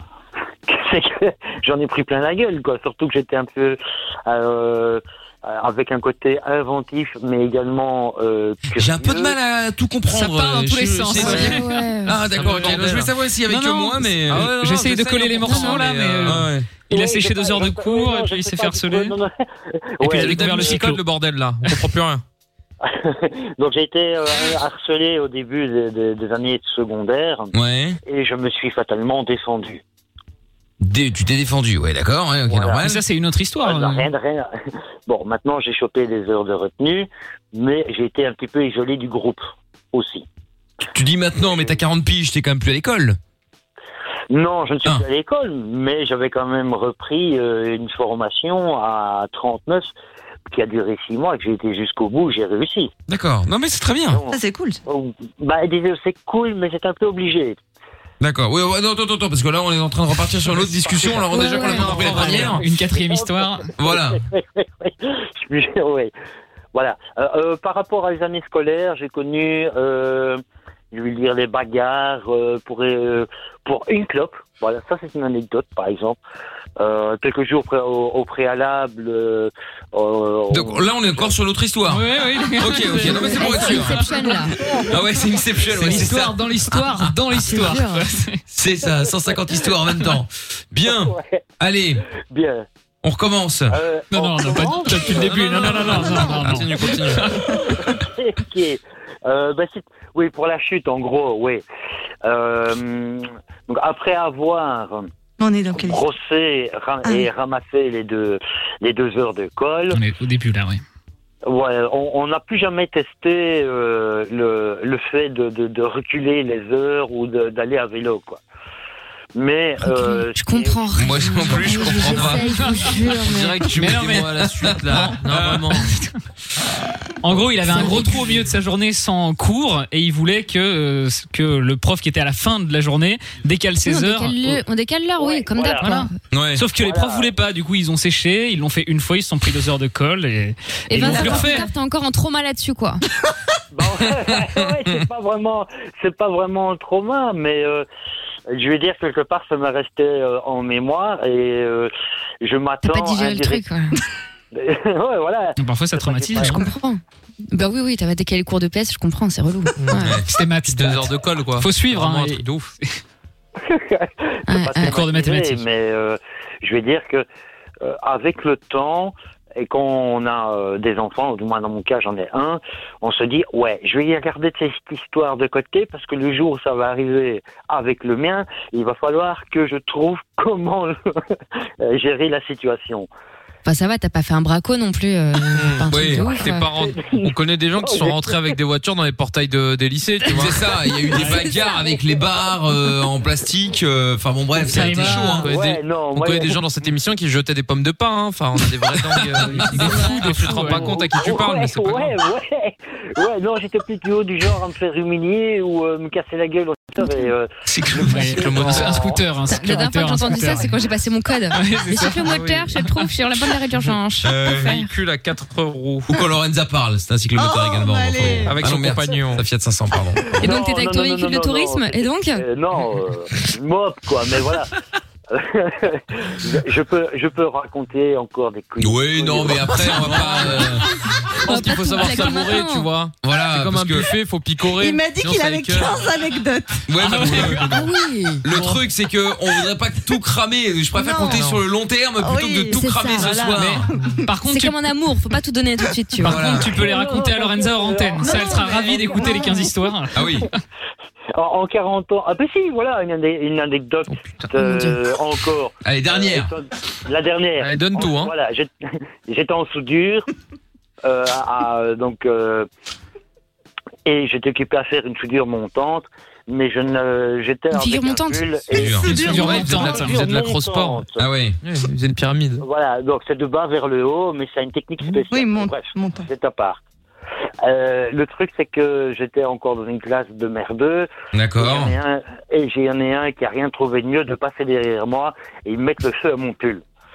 c'est que j'en ai pris plein la gueule, quoi. Surtout que j'étais un peu euh, avec un côté inventif, mais également. euh, j'ai un peu de mal à tout comprendre. Ça part dans tous les sens. Ah d'accord, ok. Je voulais savoir s'il y avait que moi, Ah mais euh, J'essaye de coller les morceaux là, mais Ah, euh, il a Ouais, séché j'ai deux pas- heures de cours et puis il s'est fait harceler. Ouais, Et puis il a j'ai découvert pas le mis- cyclone, le bordel là. On comprend plus rien. Donc j'ai été euh, harcelé au début des, des- des années secondaires. Et je me suis fatalement défendu. Dé- tu t'es défendu, ouais, d'accord, ouais, ok, normal. Mais ça, c'est une autre histoire. Voilà, Ah, rien de- rien. Bon, maintenant j'ai chopé des heures de retenue, mais j'ai été un petit peu isolé du groupe aussi. Tu dis maintenant, mais t'as 40 piges, t'es quand même plus à l'école. Non, je ne Ah. suis plus à l'école, mais j'avais quand même repris euh, une formation à 39 qui a duré six mois, que j'ai été jusqu'au bout, j'ai réussi. D'accord. Non, mais c'est très bien. Ah, Ça, c'est cool. Bah, disons, c'est cool, mais c'est un peu obligé. D'accord. Oui, ouais, non, attends, attends, parce que là, on est en train de repartir sur l'autre discussion. Alors, on a déjà Ouais, complètement ouais, compris la ouais. première. Une quatrième histoire. Voilà. Je suis sûr, ouais. Voilà. Euh, euh, par rapport à les années scolaires, j'ai connu, euh, je vais dire, les bagarres euh, pour, euh, pour une clope. Voilà, ça c'est une anecdote, par exemple. Euh, quelques jours pré- au, au préalable. euh, euh, Donc là, on est encore sur l'autre histoire. Oui, oui. Ok, ok. Non, mais c'est pour être sûr. là. Ah ouais, c'est Inception, ouais, c'est ça. Ah, dans l'histoire, dans l'histoire. C'est ça, 150 histoires en même temps. Bien. Allez. Bien. Euh, On recommence. Non, non, non, pas depuis le début. Non, non, non, non, non, non. Continue, continue. Ok. Euh, bah, c'est- oui, pour la chute, en gros, oui. Euh, donc, après avoir On est dans quelle brossé ra- et ramassé les deux, les deux heures de colle, On est au début là, oui. ouais, on on n'a plus jamais testé euh, le, le fait de, de- de reculer les heures ou de- d'aller à vélo, quoi. Mais euh, Je comprends rien. Moi non plus, je comprends pas. J'essaye, je vous jure, mais- Direct, tu mets Mais non, des mais- mots à la suite là. Euh, Non, vraiment. En gros, il avait un gros trou au milieu de sa journée sans cours et il voulait que, euh, que le prof qui était à la fin de la journée décale Oui, ses on heures. décale le- On décale l'heure, oui, comme d'hab. Voilà. quoi. Ouais. Sauf que les profs voulaient pas, du coup ils ont séché, ils l'ont fait une fois, ils se sont pris deux heures de colle et, et Et ben, ils 20 l'ont plus heures plus refait. tard, t'es encore en trauma là-dessus, quoi. ouais, c'est pas vraiment, c'est pas vraiment un trauma, mais euh, je vais dire quelque part, ça m'a resté euh, en mémoire et euh, je T'as m'attends. pas digéré le indirect- truc, ouais. ouais, voilà. Parfois ça traumatise. Je comprends. Bah oui, oui, t'avais décalé le cours de PS, je comprends, c'est relou. Mm. Ouais. C'était maths. Deux heures de colle, quoi. Faut suivre, Vraiment hein, un et- truc de ouf. Ouais, pas ouais. cours de traumatisé, mathématiques. Mais euh, je vais dire que euh, avec le temps et quand on a euh, des enfants, ou du moins dans mon cas j'en ai un, on se dit ouais, je vais y regarder cette histoire de côté parce que le jour où ça va arriver avec le mien, il va falloir que je trouve comment euh, gérer la situation. Enfin, ça va, t'as pas fait un braco non plus. euh, pas un truc Oui, de ouf, tes euh. parents. On connaît des gens qui sont rentrés avec des voitures dans les portails de- des lycées, tu vois. C'est ça, il y a eu des bagarres avec les barres euh, en plastique. euh, Enfin bon, bref, ça a Ça été y va. chaud. Hein. On connaît Ouais, des- non, on moi, connaît des gens dans cette émission qui jetaient des pommes de pain, hein. enfin, on a des vrais dingues, euh, des fous, des- tu te rends pas compte à qui tu parles, ouais, mais c'est pas grave. ouais, ouais, ouais, non, j'étais plutôt du genre à me faire humilier ou euh, me casser la gueule au secteur et euh, C'est que Ouais, un scooter, un Ça, La dernière fois scooter, que j'ai un entendu ça, scooter. c'est quand j'ai passé mon code. c'est Le cycle moteur, je le trouve, je suis sur la bonne arrêt Euh, d'urgence. Euh, Véhicule à 4 roues. Ou quand Lorenza parle, c'est un cyclomoteur Oh, également. bah enfin, allez. Avec ah non, son merde, compagnon. La Fiat 500, pardon. Et donc, t'étais Non, avec non, ton non, véhicule de non, non, tourisme, non, et donc Euh, non, euh, mop quoi, mais voilà. je, je peux, je peux raconter encore des couilles. Oui, non, mais après, on va pas. euh, Je pense qu'il faut tout savoir plaquer savourer, maintenant. tu vois. voilà, C'est comme parce un que. buffet, faut picorer. Il m'a dit sinon qu'il ça avait écoeure. 15 anecdotes. Ouais, mais le- Ah oui le truc, c'est que on voudrait pas tout cramer. Je préfère Non. compter sur le long terme plutôt Oui, que de tout c'est cramer ça, ce voilà. soir. Par contre, C'est tu, comme un amour, faut pas tout donner tout de suite, tu par vois. Voilà. contre, tu peux les raconter à Lorenza hors antenne. Ça, elle sera ravie d'écouter les 15 histoires. Ah oui. En, en 40 ans. Ah, ben si, voilà, une, ane- une anecdote euh, encore. Allez, dernière. Euh, La dernière. Allez, donne tout, hein. Voilà, j'ai- j'étais en soudure. euh, à- à- donc, euh, et j'étais occupé à faire une soudure montante, mais je ne, j'étais Une figure avec un montante pull C'est et- dur. C'est dur, ouais, vous êtes là-dedans. Vous êtes l'acrosport. Ah oui. Ouais, Ils faisaient une pyramide. Voilà, donc c'est de bas vers le haut, mais ça a une technique spéciale. Oui, monte, Bref, monte. c'est à part. Euh, le truc, c'est que j'étais encore dans une classe de merdeux, et D'accord. j'en ai un- et j'en ai un qui a rien trouvé de mieux de passer derrière moi et mettre le feu à mon pull.